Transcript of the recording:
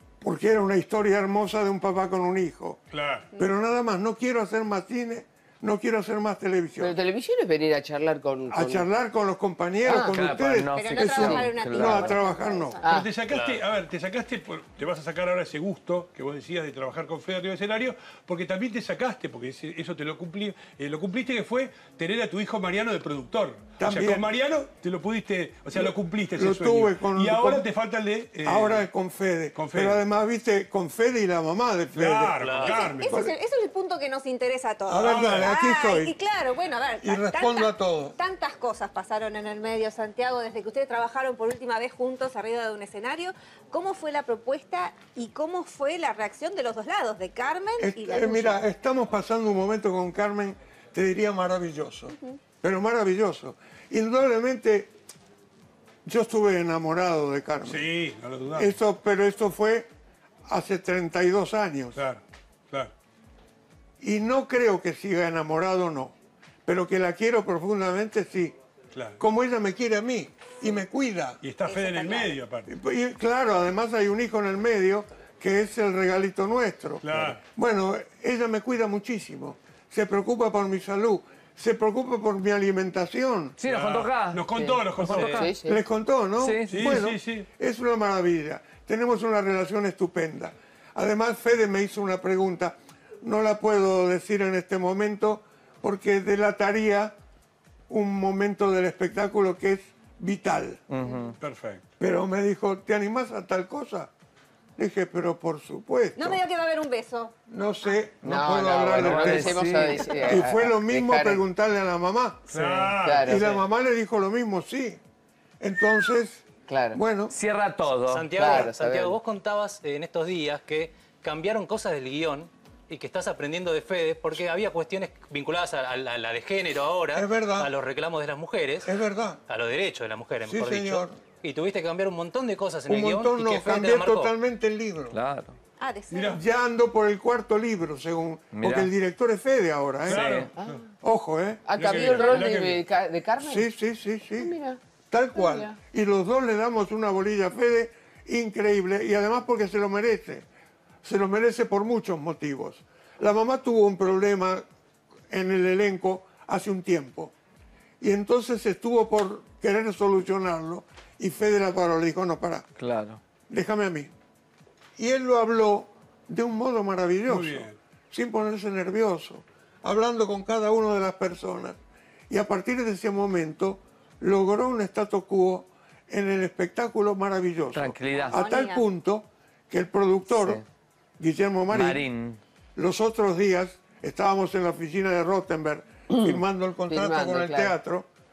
porque era una historia hermosa de un papá con un hijo. Claro. Pero nada más, no quiero hacer más cine, no quiero hacer más televisión. Pero televisión es venir a charlar con... a con- charlar con los compañeros, Ah, con claro, ustedes. no, Pero no trabajar en una claro. No, a trabajar no. Ah. Pero te sacaste, a ver, te sacaste, por- te vas a sacar ahora ese gusto que vos decías de trabajar con Fede arriba del escenario, porque también te sacaste, porque ese- eso te lo cumplí, eh, lo cumpliste que fue tener a tu hijo Mariano de productor. O También. sea, con Mariano te lo pudiste, o sea, lo, cumpliste ese lo sueño. tuve con- y ahora con- te falta el de. eh, Ahora es con Fede. con Fede. Pero además, viste, con Fede y la mamá de Fede. Claro, Carmen. Ese es, el, ese es el punto que nos interesa a todos. A ver, dale, aquí Ay, estoy. Y claro, bueno, a ver. Y respondo a todo. Tantas cosas pasaron en el medio, Santiago, desde que ustedes trabajaron por última vez juntos arriba de un escenario. ¿Cómo fue la propuesta y cómo fue la reacción de los dos lados, de Carmen y la eh, tuya? mira, estamos pasando un momento con Carmen, te diría maravilloso. Pero maravilloso. Indudablemente, yo estuve enamorado de Carmen. Sí, no lo dudamos. Esto, pero esto fue hace 32 años. Claro, claro. Y no creo que siga enamorado, no. Pero que la quiero profundamente, sí. Claro. Como ella me quiere a mí y me cuida. Y está Fede en el medio, aparte. Y claro, además hay un hijo en el medio que es el regalito nuestro. Claro. Bueno, ella me cuida muchísimo. Se preocupa por mi salud. Se preocupa por mi alimentación. Sí, nos contó acá. Nos contó, nos contó. Sí, sí. Les contó, ¿no? Sí, sí. bueno, Sí, sí, sí. es una maravilla. Tenemos una relación estupenda. Además, Fede me hizo una pregunta. No la puedo decir en este momento porque delataría un momento del espectáculo que es vital. Perfecto. Pero me dijo, ¿te animás a tal cosa? Dije, pero por supuesto. No me diga que va a haber un beso. No sé, no, No, puedo no, hablar bueno, de no Sí. a decir... Y fue lo mismo dejar- preguntarle a la mamá. Claro. Claro, Y la sí. mamá le dijo lo mismo, sí. Entonces, Claro. bueno, Cierra todo. Santiago, Claro, Santiago vos contabas eh, en estos días que cambiaron cosas del guion y que estás aprendiendo de Fede porque había cuestiones vinculadas a, a la, a la de género ahora, Es verdad. a los reclamos de las mujeres, es verdad. a los derechos de las mujeres, Sí, mejor señor. dicho. Y tuviste que cambiar un montón de cosas en Un el guion montón y no, que Fede te cambié totalmente el libro. Claro. Ah. Ya ando por el cuarto libro, según. Mirá. Porque el director es Fede ahora, ¿eh? Claro. Ojo, ¿eh? ¿Ha que cambiado el rol de, de Ca- de Carmen? Sí, sí, sí, sí. mira. Tal cual. mira. Y los dos le damos una bolilla a Fede increíble. Y además porque se lo merece. Se lo merece por muchos motivos. La mamá tuvo un problema en el elenco hace un tiempo. Y entonces estuvo por querer solucionarlo y Fede la paró, le dijo, no, para, Claro. déjame a mí. Y él lo habló de un modo maravilloso, sin ponerse nervioso, hablando con cada una de las personas. Y a partir de ese momento logró un status quo en el espectáculo maravilloso. Tranquilidad. A tal punto que el productor, Guillermo Marín, Marín. los otros días estábamos en la oficina de Rottenberg firmando el contrato Firmando, con el claro. teatro